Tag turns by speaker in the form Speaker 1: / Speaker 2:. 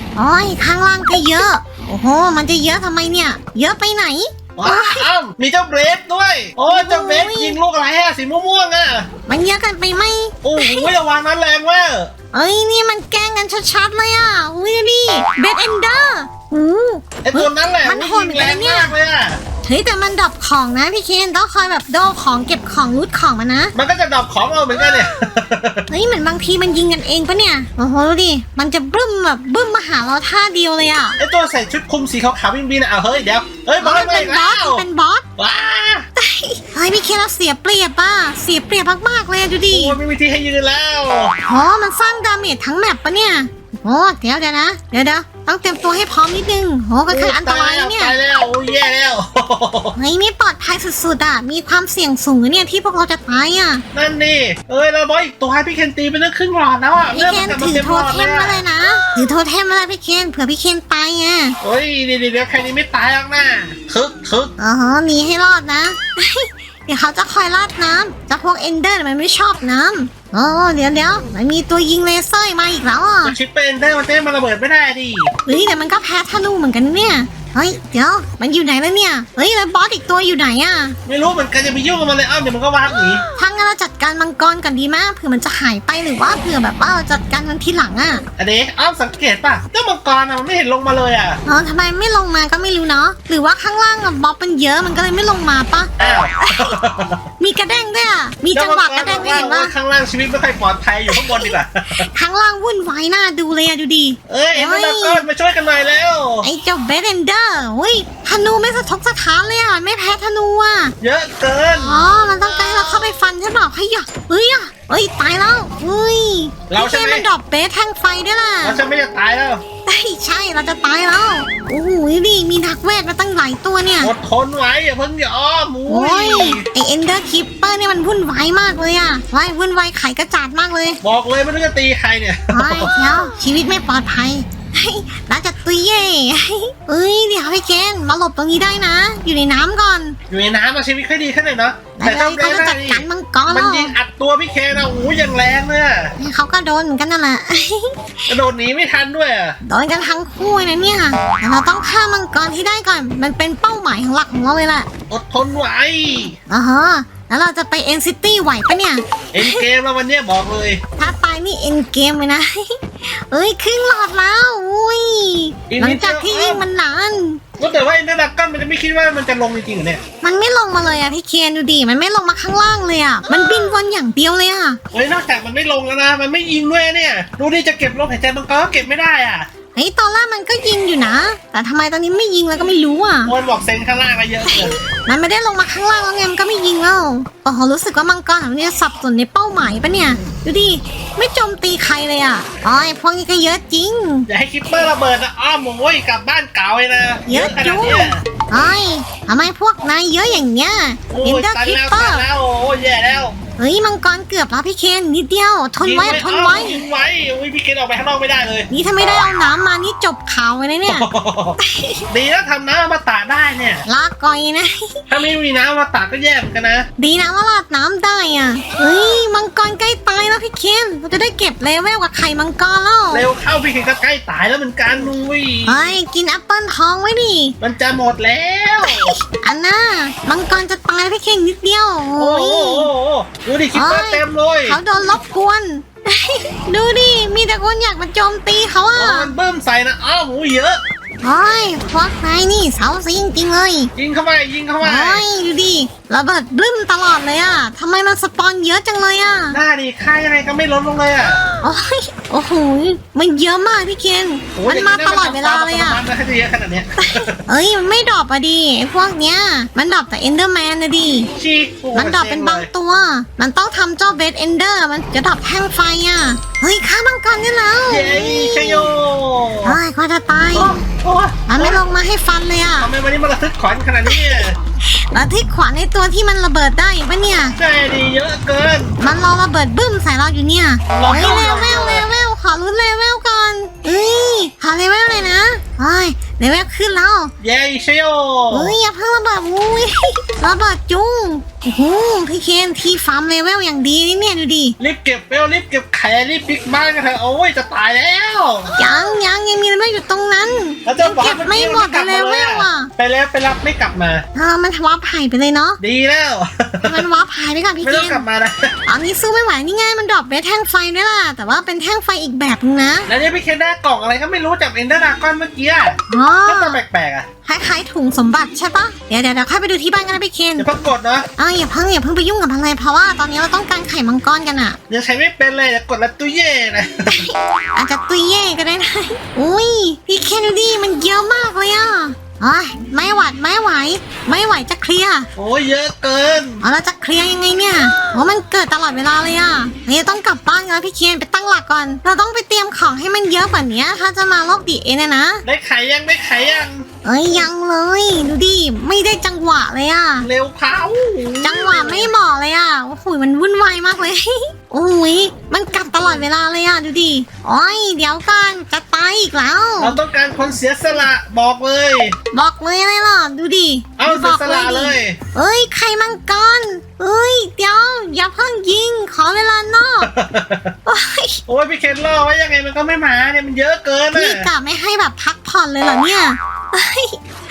Speaker 1: โอ้ยข้างล่างก็เยอะ โอ้โห มันจะเยอะทำไมเนี่ย เยอะไปไหน
Speaker 2: ว้าวอ้าวมีเจ้าเบรดด้วย โอ้ยเจ้าเบรดยิงลูกอะไรอะสีม่วงๆอะ
Speaker 1: มันเยอะกันไปไหม
Speaker 2: โอ้โหระวังนั้นแรงเว่า
Speaker 1: เอ้ยนี่มันแกล้งกันชัดๆเลยอะอุ้ยดูดิเบดเอนเดอร์โอ้
Speaker 2: ไอตัวนั้นแหละ
Speaker 1: มันโหดเหมือน
Speaker 2: แร
Speaker 1: กัน
Speaker 2: ง
Speaker 1: นะเนี่ย
Speaker 2: มากเลยอะ
Speaker 1: เฮ้ยแต่มันดับของนะพี่เคนต้องคอยแบบโดของเก็บของรูดของมานะ
Speaker 2: มันก็จะดรอปของเราเหมือนกันเนี่ย
Speaker 1: เฮ้ยเหมือนบางทีมันยิงกันเองปะเนี่ยโอ้โหดูดิมันจะบึ้มแบบบึ้มมาหาเราท่าเดียวเลยอะ
Speaker 2: ไอตัวใส่ชุดคลุมสีขาวๆบินบินๆอะเอาเฮ้ยเดี๋ยวเฮ้ยบอส
Speaker 1: มัน
Speaker 2: มา
Speaker 1: เป็
Speaker 2: อี
Speaker 1: น
Speaker 2: ก
Speaker 1: บอ
Speaker 2: แล้
Speaker 1: ส
Speaker 2: ว
Speaker 1: มันเป็นบอส
Speaker 2: ว้า
Speaker 1: เฮ้ยพี่เคนเราเสียเปรียบป่ะเสียเปรียบมากๆเลยอะดูดิ
Speaker 2: โอ้ยไม่มีที่ให้ยืนแล้ว
Speaker 1: โอ้มันสร้างดาเมจทั้งแมปปะเนี่ยโอ้เดี๋ยวเดี๋ยวนะเดี๋ยวเดี๋ยว ต้องเตรียมตัวให้พร้อมนิดนึงโอ้ก็คืออันตรายนะเนี่ย
Speaker 2: ตายแล้วโอ้ยแย่แล้ว
Speaker 1: เฮ้ยนี่ปลอดภัยสุดๆอะ มีความเสี่ยงสูงนะเนี่ยที่พวกเราจะตายอะ
Speaker 2: นั่นนี่ เอ้ยแล้วบอสอีกตัวให้พี่เคนตีไปตั้งครึ่งหลอดแล้วอะ
Speaker 1: พี่
Speaker 2: เริ่ม
Speaker 1: เคน
Speaker 2: กลับมา
Speaker 1: ถือ
Speaker 2: เต็ม
Speaker 1: โท
Speaker 2: หลอด
Speaker 1: เท
Speaker 2: เลย
Speaker 1: มมาเล
Speaker 2: อะ
Speaker 1: ยนะ ถือโทเทมมาเลยพี่เคนเผื่อพี่เคนตายไง
Speaker 2: เฮ้ยเดี๋ยวเดี๋ยวใครนี้ไม่ตายหรอกนะคึกคึก
Speaker 1: อ๋อหนีให้รอดนะ เดี๋ยวเขาจะคอยราดน้ำจะพวกเอนเดอร์มันไม่ชอบน้ำ อ๋อเดี๋ยวเดี๋ยวมันมีตัวยิงเลเซอร์มาอีกแล้วอะ
Speaker 2: จะชิปเป็นได้มันเต้มันระเบิดไม่ได้ดิ
Speaker 1: เฮ้ยแต่มันก็แพ้ธนูเหมือนกันนะเนี่ย เฮ้ย เดี๋ยว มันอยู่ไหนแล้วเนี่ย เฮ้ยแล้วบอสอีกตัวอยู่ไหนอะ
Speaker 2: ไม่รู้เหมือนกันจะไปยุ่งกับมันเลยอ้าวเดี๋ยวมันก็วาร์ปหนี
Speaker 1: ถ้างั้นเราจัดการมังกรกันดีมากเผื่อมันจะหายไปหรือว่าเผื่อแบบว่าเราจัดการมันทีหลังอะ
Speaker 2: อันนี้อ้าวสังเกตป่ะเจ้ามังกรอะมันไม่เห็นลงมาเลยอะ
Speaker 1: เออทำไมไม่ลงมาก็ไม่รู้เนาะหรือว่าข้างล่างอะบ๊อบมันเยอะมันก็เลยไม่ลงมาปะ
Speaker 2: อ้าว
Speaker 1: มีกระเด้งด้วยอะมีจังหวะกระเด้งด้วยเห็นปะ
Speaker 2: ข้างล่างชีวิตไม่ค่อยปลอดภัยอยู่ข้างบนดีกว่า
Speaker 1: ข้างล่างวุ่นวายน่าดูเลยอะดูดิ
Speaker 2: เอ้ยเอ็นเดอร์เกิร์มาช่วยกันหน่อยแล้ว
Speaker 1: ไอ้เจ้าเบดเอนเดอร์เฮ้ยพธนูไม่สะทกสะท้านเลยอะไม่แพ้ธนูอะ
Speaker 2: เยอะเกิน
Speaker 1: อ๋อ มันต้องการให้เราเข้าไปฟันใช่เปล่าเฮ้ยอะเฮ้ยอะเฮ้ยตายแล้วเฮ้ย
Speaker 2: เรา
Speaker 1: พี่
Speaker 2: ใช่
Speaker 1: เคน
Speaker 2: ไหม
Speaker 1: มันดรอปเบสแท่งไฟด้วยล่ะ
Speaker 2: เราจะไม่จะตายแล้ว
Speaker 1: เฮ้ยใช่เราจะตายแล้วโอ้โหนี่มีนักเวทมาตั้งหลายตัวเนี่ย
Speaker 2: อดทนไว้อย่าเพิ่งยอม
Speaker 1: โอ้
Speaker 2: อุ้
Speaker 1: ย
Speaker 2: ย
Speaker 1: ไอเอนเดอร์คิปเปอร์เนี่ยมันวุ่นวายมากเลยอะวายวุ่นวายไขกระจาดมากเลย
Speaker 2: บอกเลยไม่รู้จะตีใครเนี่ย
Speaker 1: วายแล้วชีวิตไม่ปลอดภัยเฮ้ย น่าจะตุยเย่เอ้ยเดี๋ยวพี่เคนมาหลบตรงนี้ได้นะ อยู่ในน้ำก่อน
Speaker 2: อยู่ในน้ำมาชีวิตค่อยดีขึ้นหน่อยเนาะ
Speaker 1: ได้
Speaker 2: แต่
Speaker 1: เล
Speaker 2: เจ้ายเบ
Speaker 1: เขา
Speaker 2: ส
Speaker 1: จะจั
Speaker 2: น่ะ
Speaker 1: ด
Speaker 2: นี่
Speaker 1: การมังกร
Speaker 2: มัน
Speaker 1: แล้ว
Speaker 2: ยิงอัดตัวพี่เคนะโอ้ยอย่างแรงเลยอะ
Speaker 1: เขาก็โดนเหมือนกันนั่นแหละ
Speaker 2: กระโดดหนีไม่ทันด้วยอะ
Speaker 1: โดนกันทั้งคู่เลยนะเนี่ยแต่เราต้องฆ่ามังกรที่ได้ก่อน มันเป็นเป้าหมายของหลักของเราเลยแหละ
Speaker 2: อดทนไว้
Speaker 1: อ๋อฮะ แล้วเราจะไปเอ็นซิตี้ไหวปะเนี่ย
Speaker 2: เอ็นเกมแล้ววันเนี้ยบอกเลย
Speaker 1: ถ้าตายนี่เอ็นเกมเลยนะ เอ้ยครึ่งหลอดแล้วอุ้ย
Speaker 2: อีก
Speaker 1: หลั
Speaker 2: นิ
Speaker 1: ง
Speaker 2: ดเดียว
Speaker 1: จากที่วิ่งมันนาน
Speaker 2: ก็แต่ว่าอินเทอร์ดักกันมันจะไม่คิดว่ามันจะลงจริงๆเหรอเนี่ย
Speaker 1: มันไม่ลงมาเลยอะพี่เคนดูดิมันไม่ลงมาข้างล่างเลยอะมันบินวนอย่างเดียวเลยอะ
Speaker 2: เฮ้ยนอกจากมันไม่ลงแล้วนะ มันไม่ยิงด้วยเนี่ย ดูดิจะเก็บลมหายใจมันก็เก็บไม่ได้อะ
Speaker 1: เฮ้ยตอนแรกมันก็ยิงอยู่นะ แต่ทำไมตอนนี้ไม่ยิงแล้วก็ไม่รู้อะ
Speaker 2: คนบอกเซ็นข้างล่างมาเยอะเกิน
Speaker 1: มันไม่ได้ลงมาข้างล่างแล้วไงมันก็ไม่ยิงแล้วโอ้โหรู้สึกว่ามังกรของเนี่ยสับสนในเป้าหมายปะเนี่ย ดูดิ ไม่โจมตีใครเลยอะอ๋อยพวกนี้ก็เยอะจริง
Speaker 2: อย่าให้คิปเปอร์ระเบิดนะอ้อมโอ้ยกลับบ้านเก่าเลยนะ
Speaker 1: เยอะ
Speaker 2: ขนาดเนี้ย
Speaker 1: จุ๊เอ้ยทำไมพวกนายเยอะอย่างเงี้ย
Speaker 2: โอ้
Speaker 1: เอ็น
Speaker 2: ย
Speaker 1: เดอร์
Speaker 2: ตัน
Speaker 1: คิป
Speaker 2: แล้ว
Speaker 1: เปอ
Speaker 2: ตัน
Speaker 1: ร์
Speaker 2: แล้วโอ้ยแย่แล้ว
Speaker 1: เฮ้ยมังกรเกือบแล้วพี่เคนนิดเดียว ทนไว้
Speaker 2: ยิงม่
Speaker 1: ทนไว้
Speaker 2: เอายิงไว้อุ้ยพี่เกดออกไปข้างนอกไม่ได้เลย
Speaker 1: นี่ถ้าไม่ได้เอาน้ำมานี่จบข่าวเลยนะเนี่ย
Speaker 2: ดีนะทำน้ำอมาตาได้เนี่ย
Speaker 1: ลาก่อยนะ
Speaker 2: ถ้าไม่มีน้ำอมาตาก็แย่เหมือนกันนะ
Speaker 1: ดีนะว่าลาดน้ำได้อะเฮ้ยมังกรใกล้ตายแล้วพี่เคนเราจะได้เก็บเลเวลกับไข่มังกรแล้ว
Speaker 2: เร็วเข้าพี่เกดก็ใกล้ตายแล้วเหมือนกันนุ้ย
Speaker 1: เฮ้ยกินแอปเปิลทองไว้ดิ
Speaker 2: มันจะหมดแล้ว
Speaker 1: อันน่ามังกรจะตายแล้วพี่เคนนิดเดียว
Speaker 2: โอ้
Speaker 1: โอ้
Speaker 2: โห
Speaker 1: ย
Speaker 2: ดูดิคิปเปอร์เต็มเลย
Speaker 1: เขาโดนรบกวน ดูดิ มีแต่คนอยากมาโจมตีเขา
Speaker 2: โอ้
Speaker 1: อะ
Speaker 2: มันเบิ่มใส่นะ อ้าวหมูเยอะ
Speaker 1: โอ้ยพวกนายนี่เสาซิงจริงๆเลย
Speaker 2: ยิงเข้าไปยิงเข้าไป
Speaker 1: โอ้ยดูดิระเบิดบลึ้มตลอดเลยอะทำไมมันสปอนเยอะจังเลยอะ
Speaker 2: หน้าดิค่ายังไงก็ไม่ลดลงเลยอะ
Speaker 1: โอ้ยโอ้โหมันเยอะมากพี่เคน
Speaker 2: โอ้
Speaker 1: มันมาตลอดเวลาเลยอะ
Speaker 2: มันจะเยอะขนาดเนี้ย
Speaker 1: เอ้ยมันไม่ดรอปอะดิไอ้พวกเนี้ยมันดรอปแต่เอนเดอร์แมนนะดิ
Speaker 2: ชีกโอ้โห
Speaker 1: มันดรอปเป็นบางตัว มันต้องทำเจ้าเบสเอนเดอร์มันจะดรอปแท่งไฟอะเฮ้ยฆ่ามังกรได้แล้ว
Speaker 2: เย้ชยโย
Speaker 1: เฮ้ยกว่าจะตาย
Speaker 2: โอ้โอ้
Speaker 1: มันไม่ลงมาให้ฟันเลยอะ
Speaker 2: ทำไมวันนี้มันระทึกขวัญขนาดนี้เนี่ย
Speaker 1: แล้วที่ขวานในตัวที่มันระเบิดได้ปะเนี่ย
Speaker 2: ใช่ดีเยอะเกิน
Speaker 1: มันรอระเบิดบึ้มใส่เราอยู่เนี่ย
Speaker 2: รอ
Speaker 1: เฮ้ยเลเวลเลเวลขอรุ้นเลเวลก่อนเอ้ยขอเลเวลเลยนะเฮ้ยเลเวลขึ้นแล้ว
Speaker 2: เย้ชยโย
Speaker 1: เฮ้ยอย่าเพิ่งระเบิดอุ้ย ระเบิดจุ้ง โอ้โหพี่เคนที่ฟาร์มเลเวลอย่างดีนี่เนี่ยดูดิ
Speaker 2: รีบเก็บเวลรีบเก็บแขนรีบปิกบ้านกันเถอะโอ้ยจะตายแล้ว
Speaker 1: ยังยังยังมีเลเวลอยู่ตรงนั้น
Speaker 2: แล้วเจ้า
Speaker 1: ยัง
Speaker 2: บอส
Speaker 1: เก็บไม่หมดเลเวลอะ
Speaker 2: ไปแล้วไปรับไม่กลับมา
Speaker 1: เออมันวับหายไปเลยเนาะ
Speaker 2: ดีแล้ว
Speaker 1: ให้มันวับหายไปก่อนพี่
Speaker 2: ไม่
Speaker 1: เค
Speaker 2: ต้อง
Speaker 1: น
Speaker 2: กลับมานะ
Speaker 1: ตอนนี้สู้ไม่ไหวนี่ไงมันดรอปไปแท่งไฟด้วยล่ะแต่ว่าเป็นแท่งไฟอีกแบบนึงนะ
Speaker 2: แล้วเนี่ยพี่เคนได้กล่องอะไรก็ไม่รู้จากเอ็นเดอร์ดากอนเมื่อกี้อะ
Speaker 1: อ๋อ
Speaker 2: ก็จะแปลกๆอะ
Speaker 1: คล้ายๆถุงสมบัติใช่ปะเดี๋ยวเดี๋ยวเดี๋ยวค่อยไปดูที่บ้านกันนะพี่เคน
Speaker 2: เดี๋ยวเพิ่งกดเนาะ
Speaker 1: เอ้ยอย่าเพิ่งอย่าเพิ่งไปยุ่งกับมันเลยเพราะว่าตอนนี้เราต้องการไข่มังกรกันอะ
Speaker 2: ยังใช้ไม่เป็นเลยเดี๋ยวกดแล้วตู้เย่นะ
Speaker 1: อาจจะตุยเย่ก็ได้นะอุ้ยพี่เคนดูดิมันเยอะมากเลยอะเอ้ยไม่หวัดไม่ไหว ไม่ไหวจะเคลียร์
Speaker 2: โอ้ยเยอะเกิน
Speaker 1: เอาเราจะเคลียร์ยังไงเนี่ยโอ้มันเกิดตลอดเวลาเลยอะนี่ต้องกลับบ้านกันแล้วพี่เคนไปตั้งหลักก่อน เราต้องไปเตรียมของให้มันเยอะกว่านี้ถ้าจะมาโลกดีเอเนี่ยนะ
Speaker 2: ได้ไข่ยังได้ไข่ยัง
Speaker 1: เอ้ยยังเลย ดูดิไม่ได้จังหวะเลยอะ
Speaker 2: เร็วเขา
Speaker 1: จังหวะไม่เหมาะเลยอะโอ้โหมันวุ่นวายมากเลยโอ้ยมันกลับตลอดเวลาเลยอะดูดิโอ้ยเดี๋ยวกันจะตายอีกแล้ว
Speaker 2: เราต้องการคนเสียสละบอกเลย
Speaker 1: บอกเลยเลยเหรอดูดิ
Speaker 2: เอา
Speaker 1: บ
Speaker 2: เสีย
Speaker 1: อก
Speaker 2: สละเลย
Speaker 1: เอ้ยใครมังกรเอ้ยเดี๋ยวอย่าเพิ่งยิงขอเวลานอกโอ้ย
Speaker 2: โอ้ยพี่เคนล่อไว้ยังไงมันก็ไม่มาเนี่ยมันเยอะเกิน
Speaker 1: พี่
Speaker 2: อะ
Speaker 1: กะไม่ให้แบบพักผ่อนเลยเหรอเนี่ย เอ้ย